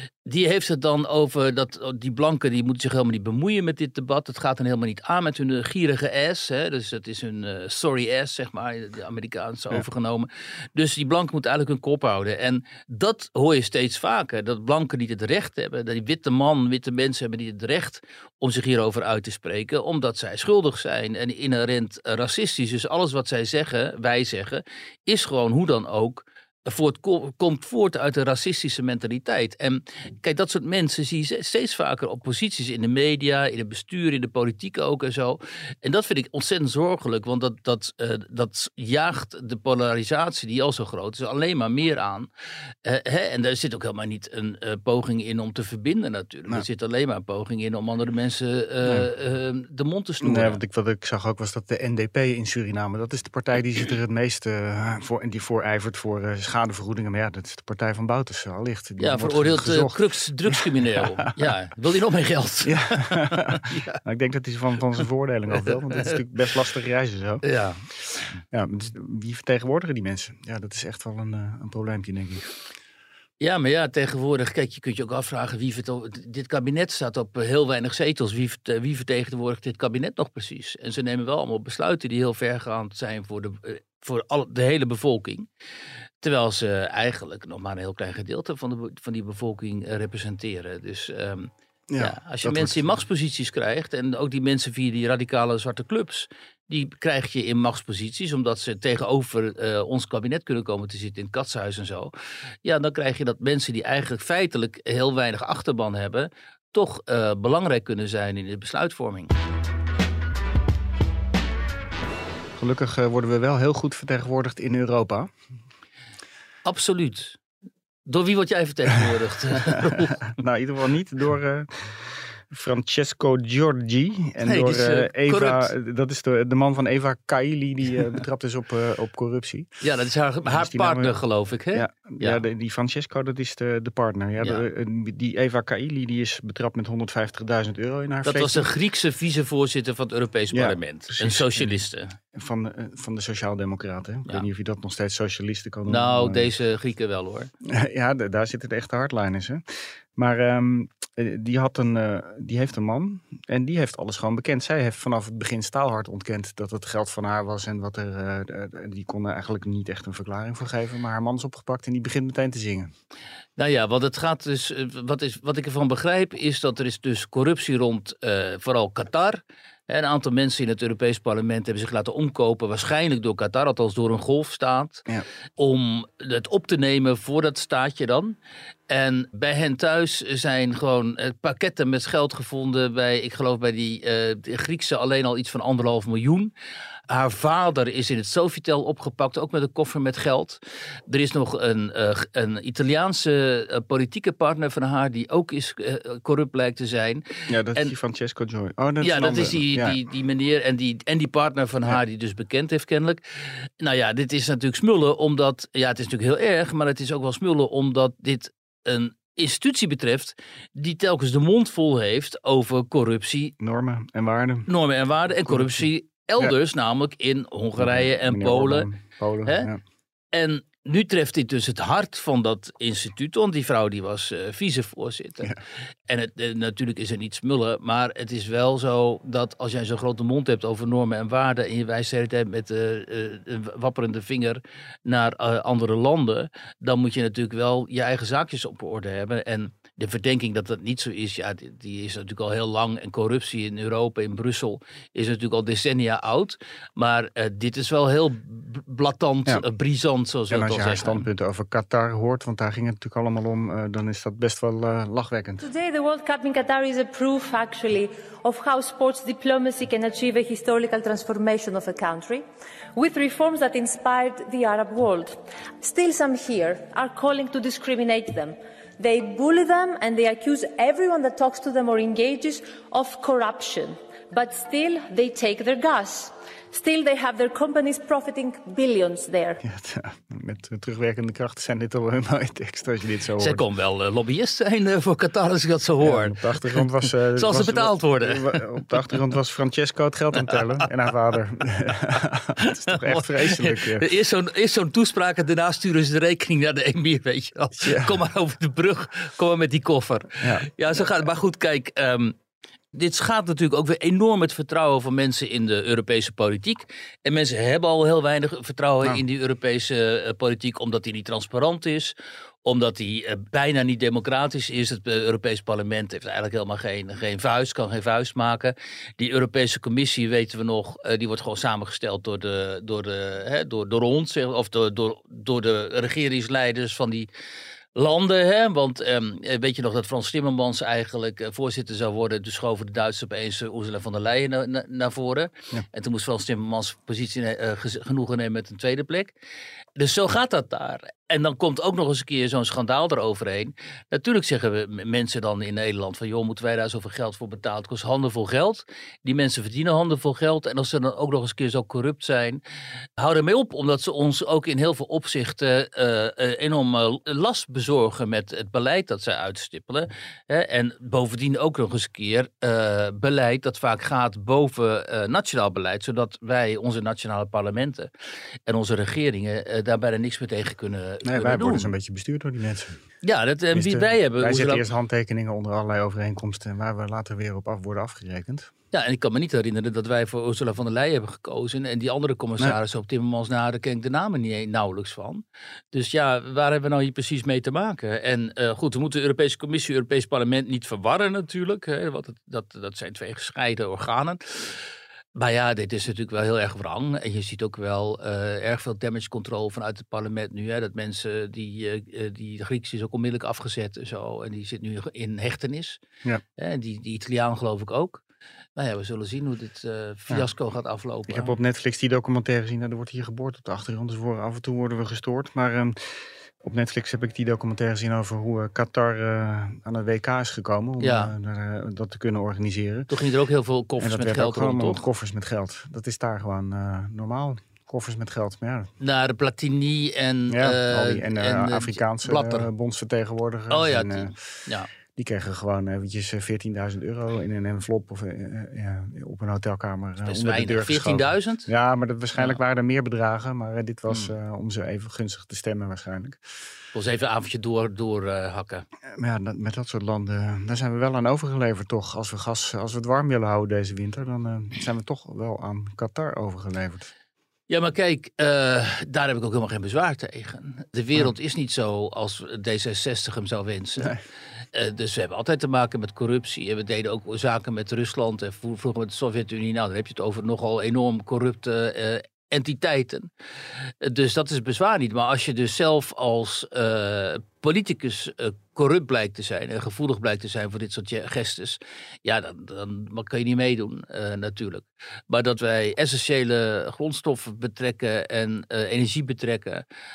Die heeft het dan over dat oh, die blanken die moeten zich helemaal niet bemoeien met dit debat. Het gaat dan helemaal niet aan met hun eh, gierige ass. Hè? Dus dat is hun eh, sorry ass, zeg maar, de Amerikaanse Ja. overgenomen. Dus die blanken moeten eigenlijk hun kop houden. En dat hoor je steeds vaker. Dat blanken niet het recht hebben. Dat die witte man, witte mensen hebben niet het recht om zich hierover uit te spreken. Omdat zij schuldig zijn en inherent eh, racistisch. Dus alles wat zij zeggen, wij zeggen, is gewoon hoe dan ook voort, komt voort uit de racistische mentaliteit. En kijk, dat soort mensen zie je steeds vaker op posities in de media, in het bestuur, in de politiek ook en zo. En dat vind ik ontzettend zorgelijk, want dat, dat, eh, dat jaagt de polarisatie, die al zo groot is, alleen maar meer aan. Eh, hè? En daar zit ook helemaal niet een eh, poging in om te verbinden natuurlijk. Nee. Er zit alleen maar een poging in om andere mensen de mond te snoeren. Nee, want ik, wat ik zag ook was dat de NDP in Suriname, dat is de partij die zich er het meest voor en die voorijvert voor schadevergoedingen. Maar ja, dat is de partij van Boutersen allicht. Die ja, veroordeeld drugs, drugscrimineel. ja. wil hij nog meer geld? Ja. Nou, ik denk dat hij van, van zijn vooroordelen af wil, want het is natuurlijk best lastig reizen zo. Ja. Ja, dus wie vertegenwoordigen die mensen? Ja, dat is echt wel een, eh, een probleempje, denk ik. Ja, maar ja, tegenwoordig, kijk, je kunt je ook afvragen wie dit kabinet staat op eh, heel weinig zetels. Wie, wie vertegenwoordigt dit kabinet nog precies? En ze nemen wel allemaal besluiten die heel vergaand zijn voor de, voor alle, de hele bevolking. Terwijl ze eigenlijk nog maar een heel klein gedeelte van, de, van die bevolking eh, representeren. Dus ehm, ja, als je mensen in machtsposities krijgt, en ook die mensen via die radicale zwarte clubs, die krijg je in machtsposities, omdat ze tegenover eh, ons kabinet kunnen komen te zitten in het katshuis en zo. Ja, dan krijg je dat mensen die eigenlijk feitelijk heel weinig achterban hebben, toch eh, belangrijk kunnen zijn in de besluitvorming. Gelukkig worden we wel heel goed vertegenwoordigd in Europa. Absoluut. Door wie word jij vertegenwoordigd? nou, in ieder geval niet door eh, Francesco Giorgi. En Nee, door is, eh, eh, Eva, corrupt. dat is de, de man van Eva Kaili, die betrapt is op, op corruptie. ja, dat is haar, haar is die naam, partner, geloof ik. Hè? Ja, ja. Ja. de- die Francesco, dat is de, de partner. Ja, Ja. de- die Eva Kaili, die is betrapt met 150.000 euro in haar Dat was de Griekse vicevoorzitter van het Europees Parlement. precies. Een socialiste. Van, eh, van de Sociaaldemocraten. Ik Ja. weet niet of je dat nog steeds socialisten kan noemen. Nou, deze Grieken wel hoor. ja, daar zitten de echte hardliners. Hè? Maar ehm, eh, die, had een, eh, die heeft een man en die heeft alles gewoon bekend. Zij heeft vanaf het begin staalhard ontkend dat het geld van haar was. En wat er, die kon er eigenlijk niet echt een verklaring voor geven. Maar haar man is opgepakt en die begint meteen te zingen. Nou ja, want het gaat dus. Wat, is, wat ik ervan begrijp, is dat er is dus corruptie rond vooral Qatar. Een aantal mensen in het Europees Parlement hebben zich laten omkopen, waarschijnlijk door Qatar, althans door een golfstaat, Ja. om het op te nemen voor dat staatje dan. En bij hen thuis zijn gewoon eh, pakketten met geld gevonden bij, ik geloof bij die eh, Griekse alleen al iets van anderhalf miljoen. Haar vader is in het Sofitel opgepakt, ook met een koffer met geld. Er is nog een, eh, een Italiaanse politieke partner van haar die ook is, corrupt lijkt te zijn. Ja, dat En- is die Francesco Joy. Oh, dat ja, dat is die, Ja. die, die meneer en die, en die partner van haar die dus bekend heeft kennelijk. Nou ja, dit is natuurlijk smullen omdat, ja het is natuurlijk heel erg, maar het is ook wel smullen omdat dit een institutie betreft die telkens de mond vol heeft over corruptie, Normen en waarden. normen en waarden en corruptie elders, namelijk in Hongarije en Meneer Polen. Polen, ja. En nu treft dit dus het hart van dat instituut, want die vrouw die was uh, vicevoorzitter. En het, eh, natuurlijk is er niet smullen, maar het is wel zo dat als jij zo'n grote mond hebt over normen en waarden en je wijst de met uh, een wapperende vinger naar andere landen, dan moet je natuurlijk wel je eigen zaakjes op orde hebben. En de verdenking dat dat niet zo is, ja, die, is natuurlijk al heel lang. En corruptie in Europa, in Brussel, is natuurlijk al decennia oud. Maar uh, dit is wel heel blatant, ja. uh, brisant, zoals we En als je haar standpunten over Qatar hoort, want daar ging het natuurlijk allemaal om, uh, dan is dat best wel lachwekkend. Today the World Cup in Qatar is a proof actually of how sports diplomacy can achieve a historical transformation of a country with reforms that inspired the Arab world. Still some here are calling to discriminate them. They bully them and they accuse everyone that talks to them or engages of corruption. But still, they take their gas. Still, they have their companies profiting billions there. Ja, met terugwerkende kracht zijn dit al een mooie tekst als je dit zo hoort. Zij kon wel uh, lobbyist zijn uh, voor Qatar als ik dat zo hoor. Ja, op de achtergrond was... Uh, Zal ze betaald worden? Op de achtergrond was Francesco het geld aan het tellen en haar vader. Het is toch echt vreselijk. Eerst zo'n zo toespraak en daarna sturen ze de rekening naar de emir, weet je wel. Ja. Kom maar over de brug, kom maar met die koffer. Ja, ja zo gaat het. Maar goed, kijk... Um, dit schaadt natuurlijk ook weer enorm het vertrouwen van mensen in de Europese politiek. En mensen hebben al heel weinig vertrouwen nou. in die Europese uh, politiek, omdat die niet transparant is omdat die uh, bijna niet democratisch is. Het uh, Europees Parlement heeft eigenlijk helemaal geen, geen vuist, kan geen vuist maken. Die Europese Commissie, weten we nog, uh, die wordt gewoon samengesteld door, de, door, de, hè, door, door ons, of door, door, door de regeringsleiders van die landen. Hè? Want um, weet je nog dat Frans Timmermans eigenlijk uh, voorzitter zou worden. Dus schoven de Duitsers opeens uh, Ursula von der Leyen na, na, naar voren. Ja. En toen moest Frans Timmermans positie uh, genoegen nemen met een tweede plek. Dus zo gaat dat daar. En dan komt ook nog eens een keer zo'n schandaal eroverheen. Natuurlijk zeggen we mensen dan in Nederland van... joh, moeten wij daar zoveel geld voor betalen? Het kost handenvol geld. Die mensen verdienen handenvol geld. En als ze dan ook nog eens een keer zo corrupt zijn... hou ermee op, omdat ze ons ook in heel veel opzichten... Uh, uh, enorm uh, last bezorgen met het beleid dat zij uitstippelen. Hè? En bovendien ook nog eens een keer beleid dat vaak gaat boven nationaal beleid... zodat wij, onze nationale parlementen en onze regeringen... daar bijna niks meer tegen kunnen Nee, wij worden zo'n beetje bestuurd door die mensen. Ja, dat, en wie wij hebben... Wij zetten eerst handtekeningen onder allerlei overeenkomsten... waar we later weer op af worden afgerekend. Ja, en ik kan me niet herinneren dat wij voor Ursula von der Leyen hebben gekozen. En die andere commissarissen nee. op Timmermans na, daar ken ik de namen niet nauwelijks van. Dus ja, waar hebben we nou hier precies mee te maken? En uh, goed, we moeten de Europese Commissie, Europees Parlement niet verwarren natuurlijk. Hè, want het, dat, dat zijn twee gescheiden organen. Maar ja, dit is natuurlijk wel heel erg wrang. En je ziet ook wel uh, erg veel damage control vanuit het parlement nu. Hè, dat mensen, die, uh, die Grieks is ook onmiddellijk afgezet en zo. En die zit nu in hechtenis. Ja. En die, die Italiaan geloof ik ook. Nou ja, we zullen zien hoe dit uh, fiasco ja. gaat aflopen. Ik heb op Netflix die documentaire gezien. Nou, er wordt hier geboord op de achtergrond. Dus af en toe worden we gestoord. Maar... Um, op Netflix heb ik die documentaire gezien over hoe uh, Qatar uh, aan het WK is gekomen. Om ja. uh, dat te kunnen organiseren. Toch ging er ook heel veel koffers met geld rond, toch? koffers met geld. Dat is daar gewoon normaal. Koffers met geld. Maar ja. Naar de Platini en... Ja, al die, en, en Afrikaanse bondsvertegenwoordigers. Oh ja, en, die, ja. Die kregen gewoon eventjes 14.000 euro in een envelop of ja, op een hotelkamer onder de deur 14.000? Ja, maar dat, waarschijnlijk ja. waren er meer bedragen. Maar dit was hmm. om ze even gunstig te stemmen waarschijnlijk. Dus even een avondje door, door uh, hakken. Maar ja, dat, met dat soort landen, daar zijn we wel aan overgeleverd toch. Als we, gas, als we het warm willen houden deze winter, dan zijn we toch wel aan Qatar overgeleverd. Ja, maar kijk, uh, daar heb ik ook helemaal geen bezwaar tegen. De wereld is niet zo als D66 hem zou wensen. Nee. Uh, dus we hebben altijd te maken met corruptie. En we deden ook zaken met Rusland en vroeger met de Sovjet-Unie. Nou, dan heb je het over nogal enorm corrupte uh, entiteiten. Dus dat is bezwaar niet. Maar als je dus zelf als uh, politicus uh, corrupt blijkt te zijn en gevoelig blijkt te zijn voor dit soort gestes, ja, dan, dan kan je niet meedoen, natuurlijk. Maar dat wij essentiële grondstoffen betrekken en energie betrekken